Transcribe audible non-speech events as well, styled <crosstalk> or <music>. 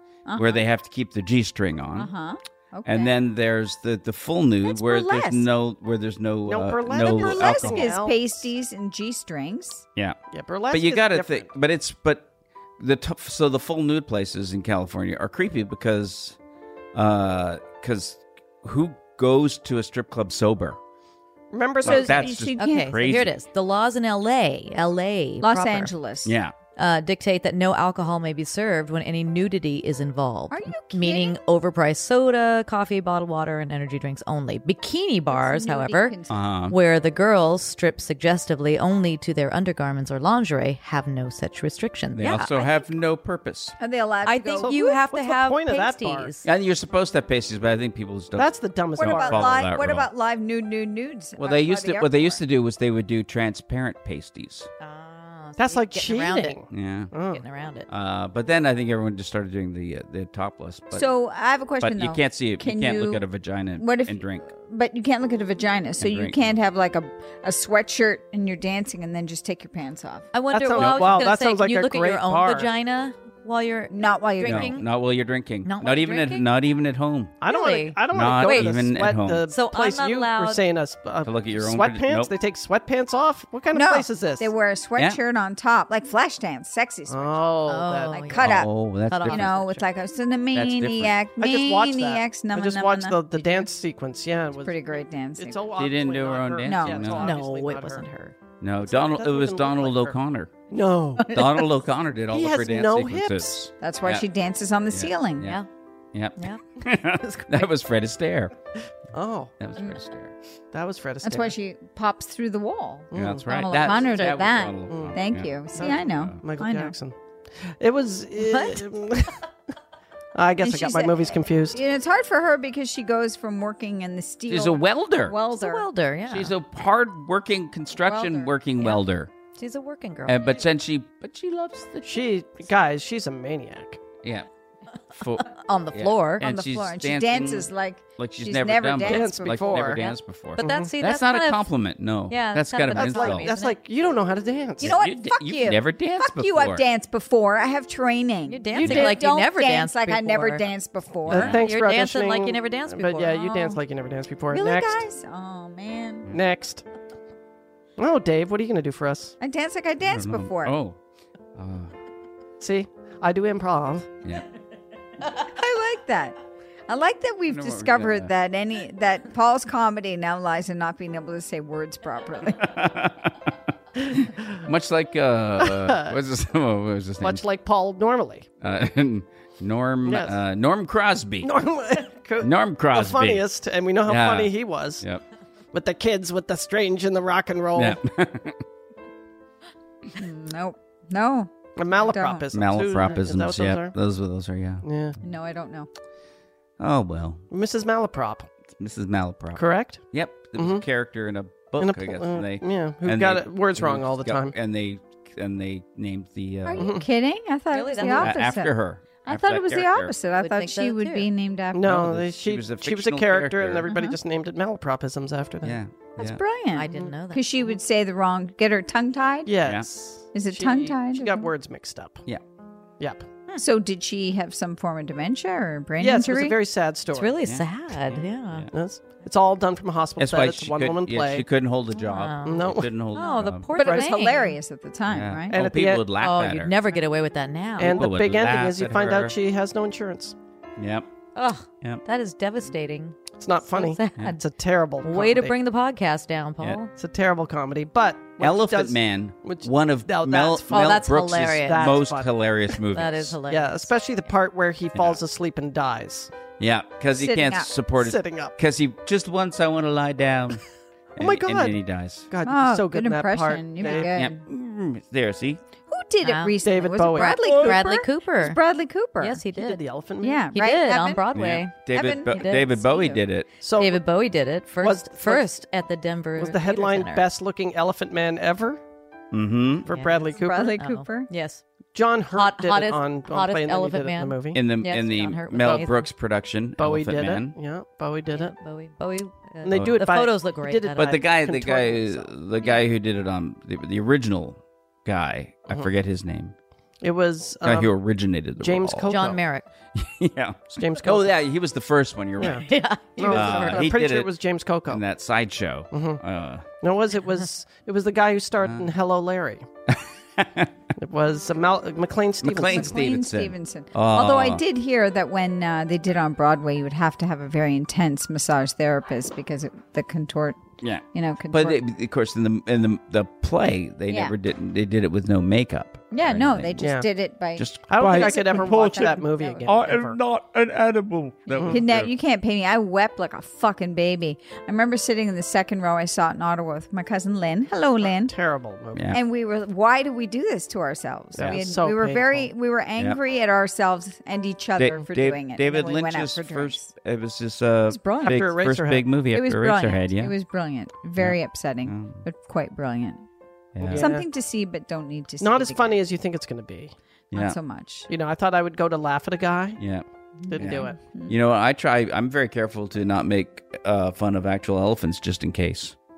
Uh-huh. where they have to keep the g string on. Huh? Uh-huh. Okay. Mm-hmm. And then there's the, the full nude That's where burlesque. there's no where there's no No uh, burlesque. no The burlesque alcohol. is Alcohol. pasties and g strings. yeah. yeah, burlesque. but you is got to different. think. But it's but the t- so the full nude places in California are creepy because because uh, who goes to a strip club sober. Remember, Like, so that's she- just Okay, so Crazy. here it is. The laws in L.A., L.A., Los proper, Angeles. yeah. uh, dictate that no alcohol may be served when any nudity is involved. Are you Meaning overpriced soda, coffee, bottled water, and energy drinks only. Bikini bars, Nudity however, cons- Uh, where the girls strip suggestively only to their undergarments or lingerie, have no such restriction. they also have no purpose. Are they allowed to I go? think So you who- have to what's the have point of that bar? pasties. And you're supposed to have pasties, but I think people just don't. that's the dumbest What part. about follow live? that What rule. about live nude nude nudes? well, out they by used the to. What they airport? used to do was they would do transparent pasties. Ah, so That's you're like getting around it. cheating. Yeah. Getting around it. Uh, but then I think everyone just started doing the uh, the topless. But, So I have a question but though. you can't see it. Can you can't you- look at a vagina What if and drink. But you can't look at a vagina, so And you drink. can't have like a a sweatshirt and you're dancing and then just take your pants off. I wonder. sounds- well, I was wow, just gonna that say, sounds can like you a look at great your own bar. vagina while you're Not while you're No, Drinking? not while you're drinking. Not Not, while even at, drinking? not even at home. I don't Really? want. I don't Not want to go to even at the sweat. home. The So I'm place not you allowed- were saying us. Uh, To look at your own sweatpants. vagi- nope. They take sweatpants off. What kind of No. place is this? They wear a sweatshirt on top, like flash dance, sexy, Oh, sweatshirt, that- Oh, like yeah. cut up. Oh, that's Cut off. different. You know, with like a so the maniac, I just watched that. maniacs, I numma, just numma, watched numma. the, the dance sequence. Yeah, it It's was pretty great dancing. It's all She didn't obviously do her own not dancing, Yeah, it's no. all no, obviously it not wasn't her. no, Donald. It doesn't was even look Donald like her. O'Connor. No. Donald O'Connor did all He of her has dance no sequences. That's why Yeah. she dances on the ceiling. Yeah. Yep. Yeah. <laughs> <laughs> that was Fred Astaire. Oh, That was Mm. Fred Astaire. that was Fred Astaire. That's why she pops through the wall. Yeah, that's right. Donald That's- O'Connor that did was that. Donald O'Connor, Thank Mm. yeah. you. See, I know. Michael I know. Jackson. It was. What? <laughs> I guess And I she's got my a- movies confused. You know, it's hard for her because she goes from working in the steel She's a welder. She's a welder. welder. Yeah. She's a hard-working construction Welder. working welder. She's a working girl. Uh, but then she, but she loves the She, guys, she's a maniac. yeah. Fo- <laughs> on the yeah. floor. on the she's floor, and she dancing dances like like she's, she's never, never done before. danced like she's before. never danced before. but that's see, Mm-hmm. that's, that's, not kind a of- compliment. No, Yeah, that's that's got to be an kind of That's Insult. like insult. that's like you don't know how to dance. Uh, You know what? You d- Fuck you've you. never danced Fuck you. I've before. danced before. I have training. You're dancing You like you don't never dance danced like I never before. danced before. Uh, thanks for You're dancing like you auditioning, never danced But before. yeah, you Oh. dance like you never danced before. really, Next, guys? Oh man, next. Oh, Dave, what are you gonna do for us? I danced like I I danced don't know. before. Oh, uh, See, I do improv. yeah. I like that. I like that we've know what we're discovered getting that any that Paul's comedy now lies in not being able to say words <laughs> properly. Oh, Much like uh, <laughs> what's his, <laughs> what was his name? Much like Paul normally. <laughs> uh, <laughs> Norm Yes. uh, Norm Crosby. Normally. Norm the Crosby. funniest, and we know how Yeah. funny he was Yep. with the kids, with the strange and the rock and roll. <laughs> Yeah. <laughs> nope. No. The malapropism. Malapropisms. Yeah. Those were those are yeah. Yeah. No, I don't know. Oh well, Mrs. Malaprop, Mrs. Malaprop. correct? Mm-hmm. Yep. It was a character in a book, In a I pl- guess. uh, and they, yeah, who and got they- it- words who wrong all the got- time. And they and they named the uh, Are you kidding? I thought it Really? was the That's- uh, opposite. after her. I after thought that it was the character. opposite. I Would thought think she so, would too. be named after. No, No, they, this- she, she was a she was a fictional character, and character. everybody just named it malapropisms after that. Yeah. That's yeah. brilliant. I didn't know that. Because she would say the wrong, get her tongue tied. Yes. Is it She- tongue-tied She or got something? words mixed up. Yeah. Yep. So did she have some form of dementia or brain yes, it injury? was a very sad story. It's really Yeah. sad. Yeah. Yes. It's all done from a hospital That's bed. why It's she, a one woman could, yeah, play. she couldn't hold a job. Wow. No. She couldn't hold Oh, a the job. poor but it was thing. hilarious at the time, Yeah. right? And oh, at the people end- would laugh Oh, at her. you'd never get away with that now. and the People would big ending laugh is you at find her. out she has no insurance. Yep. Ugh, Yep. that is devastating. It's not funny. sad. It's a terrible Way to comedy. bring the podcast down, Paul. Yeah. It's a terrible comedy, but what she Elephant does- Man, which- one of No, Mel, that's Mel Oh, that's Brooks' hilarious. That's most funny. hilarious movies. That is hilarious. Yeah, especially the part where he falls asleep and dies Yeah, because he Sitting can't up. support it. sitting up. Because he just once I want to lie down. <laughs> Oh my And- And God. then he dies. God, Oh, you're so good, good in that part. impression. You were Dave. good. Yeah. Mm, There, see? Who did it Wow. recently? David was Bowie. It Bradley Bradley Cooper. Cooper. It was Bradley Cooper. Yes, he He did. did the Elephant Man. Yeah, He right. did Evan? on Broadway. Yeah. David, Evan, Bo- he did. David Bowie Excuse. did it. So David Bowie did it first. Was- was- first at the Denver. was the Theater headline Center. "Best Looking Elephant Man Ever" Mm-hmm. for Yes. Bradley Cooper? Bradley Oh, Cooper. Yes. John Hurt Hot- did hottest- it on, on hottest Play and Then He Elephant did it in Man. the movie. In the Yes, in the John Hurt was Mel amazing. Brooks production, Bowie Elephant did Man. it. Yeah, Bowie did it. Bowie. Bowie. uh, And they do it the by- photos look they great. did it by the by- way. But the guy, the guy, Contorting himself. the guy who did it on the, the original guy, Uh-huh. I forget his name. It was guy um, who originated the James role. Coco. John Merrick. <laughs> <laughs> yeah, James Oh Coco. yeah, he was the first one. You're right. yeah. Oh. He No, was Uh, the I'm first. he pretty did sure it it was James Coco. In that sideshow. Uh, Mm-hmm. <laughs> No, it was it was it was the guy who starred in Hello Larry. It was uh, Mal- McLean Stevenson. McLean Wayne Stevenson. Stevenson. Ah. Although I did hear that when uh, they did on Broadway, you would have to have a very intense massage therapist because it, the contort, Yeah. you know, contort. But they, of course, in the in the, the play, they Yeah. never did. They did it with no makeup. yeah, or no, anything. they just Yeah. did it by. just. <laughs> I don't think I by- could ever watch Reported. that movie again. I ever. am not an animal. That was Couldn't that- the- you can't pay me. I wept like a fucking baby. I remember sitting in the second row. I saw it in Ottawa with my cousin Lynn. Hello, Lynn. Terrible movie. Yeah. And we were, why do we do this to ourselves? That we, was so we were very, painful. we were angry at ourselves and each other Da- for Da- doing it. And David then we went out Lynch's for drinks. first. It was his uh, brilliant. big, After first Eraserhead. big movie it was after Eraserhead. brilliant. Yeah. It was brilliant. Very upsetting, but quite brilliant. yeah. Something to see, but don't need to see. Not it as again. funny as you think it's going to be. Yeah. Not so much. You know, I thought I would go to laugh at a guy. yeah. Didn't do it. You know, I try. I'm very careful to not make uh, fun of actual elephants, just in case,